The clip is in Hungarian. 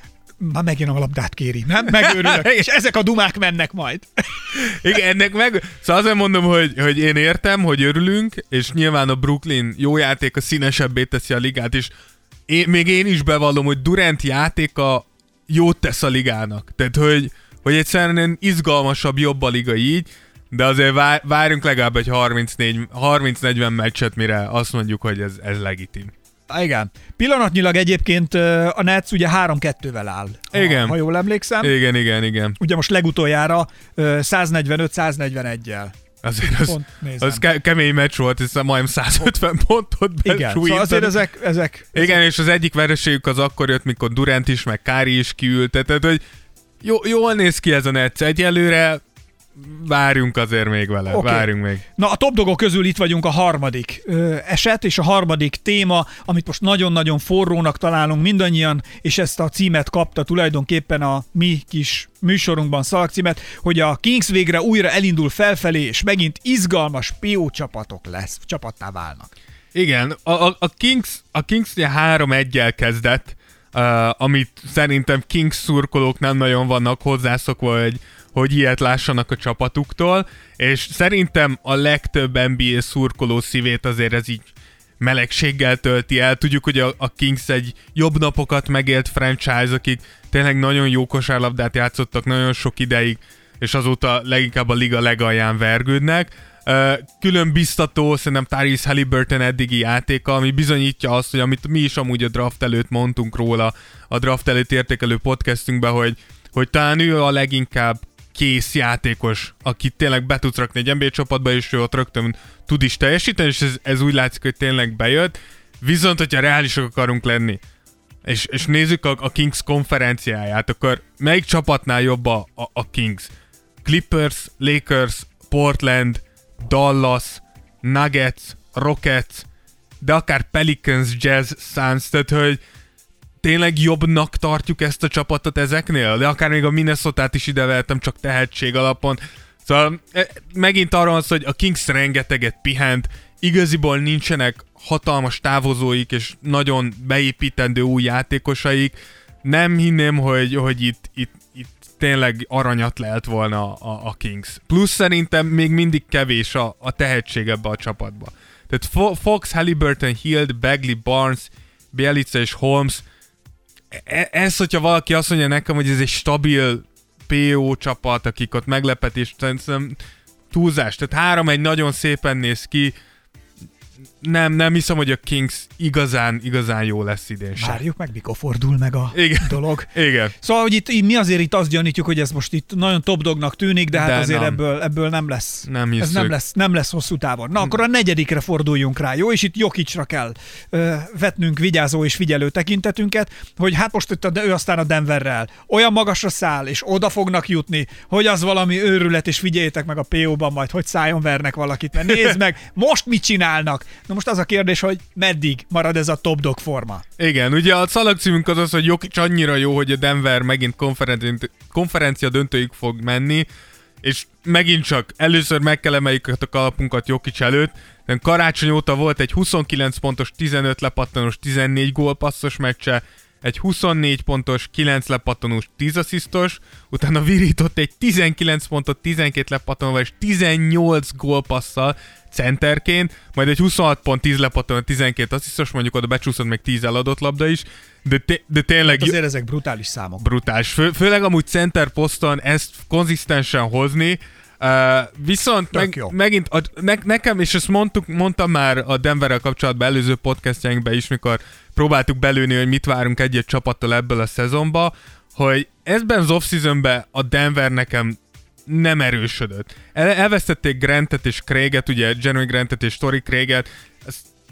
Már megint a labdát kéri, nem? Megőrülök. És ezek a dumák mennek majd. Igen, ennek meg... Szóval azért mondom, hogy, hogy én értem, hogy örülünk, és nyilván a Brooklyn jó játéka színesebbé teszi a ligát, és én, még én is bevallom, hogy Durant játéka jót tesz a ligának. Tehát, hogy, hogy egyszerűen izgalmasabb, jobb a liga így, de azért vá- várjunk legalább egy 34 30-40 meccset, mire azt mondjuk, hogy ez, ez legitim. Igen. Pillanatnyilag egyébként a Nets ugye 3-2-vel áll. Ha, Igen. Ha jól emlékszem. Igen, igen, igen. Ugye most legutoljára ö, 145-141-jel. Azért az, az ke- kemény meccs volt, hiszen majdnem 150 pontot Igen, szóval azért ezek, ezek Igen, és az egyik vereségük az akkor jött, mikor Durant is, meg Kári is kiült, tehát hogy jó, jól néz ki ez a Nets egyelőre, várjunk azért még vele, okay. várjunk még. Na, a top dogok közül itt vagyunk a harmadik ö, eset, és a harmadik téma, amit most nagyon-nagyon forrónak találunk mindannyian, és ezt a címet kapta tulajdonképpen a mi kis műsorunkban szalagcímet, hogy a Kings végre újra elindul felfelé, és megint izgalmas PO csapatok lesz, csapattá válnak. Igen, a, a, a Kings, a Kings ugye 3-1-jel kezdett, uh, amit szerintem Kings szurkolók nem nagyon vannak hozzászokva, hogy, hogy ilyet lássanak a csapatuktól, és szerintem a legtöbb NBA szurkoló szívét azért ez így melegséggel tölti el. Tudjuk, hogy a, a Kings egy jobb napokat megélt franchise, akik tényleg nagyon jó kosárlabdát játszottak nagyon sok ideig, és azóta leginkább a liga legalján vergődnek. Külön biztató szerintem Tyrese Halliburton eddigi játéka, ami bizonyítja azt, hogy amit mi is amúgy a draft előtt mondtunk róla, a draft előtt értékelő podcastünkben, hogy, hogy talán ő a leginkább kész játékos, akit tényleg be tudsz rakni egy NBA csapatba, és ő ott rögtön tud is teljesíteni, és ez, ez úgy látszik, hogy tényleg bejött. Viszont, hogyha reálisak akarunk lenni, és, és nézzük a, a Kings konferenciáját, akkor melyik csapatnál jobb a, a, a Kings? Clippers, Lakers, Portland, Dallas, Nuggets, Rockets, de akár Pelicans, Jazz, Suns, tehát hogy tényleg jobbnak tartjuk ezt a csapatot ezeknél, de akár még a minnesota is ideveltem csak tehetség alapon. Szóval e, megint van szó, hogy a Kings rengeteget pihent, igaziból nincsenek hatalmas távozóik és nagyon beépítendő új játékosaik. Nem hinném, hogy, hogy itt, itt, itt tényleg aranyat lehet volna a, a Kings. Plusz szerintem még mindig kevés a, a tehetség ebbe a csapatba. Tehát Fo- Fox, Halliburton, Hield, Bagley, Barnes, Bielica és Holmes ez, hogyha valaki azt mondja nekem, hogy ez egy stabil PO csapat, akik ott meglepetés, szerintem túlzás. Tehát három egy nagyon szépen néz ki, nem, nem hiszem, hogy a Kings igazán, igazán jó lesz idén sem. Várjuk meg, mikor fordul meg a Igen. dolog. Igen. Szóval, hogy itt, mi azért itt azt gyanítjuk, hogy ez most itt nagyon top dognak tűnik, de hát De azért nem. ebből, ebből nem lesz. Nem ez hiszük. nem lesz, nem lesz hosszú távon. Na, akkor a negyedikre forduljunk rá, jó? És itt Jokicsra kell ö, vetnünk vigyázó és figyelő tekintetünket, hogy hát most itt a, ő aztán a Denverrel olyan magasra száll, és oda fognak jutni, hogy az valami őrület, és figyeljétek meg a PO-ban majd, hogy szájon vernek valakit, mert nézd meg, most mit csinálnak? Na most az a kérdés, hogy meddig marad ez a top dog forma? Igen, ugye a szalagcímünk az az, hogy Jokic annyira jó, hogy a Denver megint konferenci- konferencia döntőig fog menni, és megint csak először meg kell emeljük a kalapunkat Jokic előtt, de karácsony óta volt egy 29 pontos, 15 lepattanós, 14 gólpasszos meccse, egy 24 pontos, 9 lepattanós, 10 asszisztos, utána virított egy 19 pontot, 12 lepattanóval és 18 gólpasszal centerként, majd egy 26 pont, 10 lepattanó, 12 asszisztos, mondjuk oda becsúszott még 10 eladott labda is, de, te, de tényleg Hát azért ezek brutális számok. brutális. Fő, főleg amúgy center poszton ezt konzisztensen hozni, Uh, viszont Tök meg, jó. megint a, ne, nekem, és ezt mondtuk, mondtam már a Denverrel kapcsolatban előző podcastjainkben is, mikor próbáltuk belőni, hogy mit várunk egy-egy csapattól ebből a szezonba, hogy ezben az off-seasonben a Denver nekem nem erősödött. El, elvesztették Grantet és Craiget, ugye Jeremy Grantet és Tori Craiget, ezt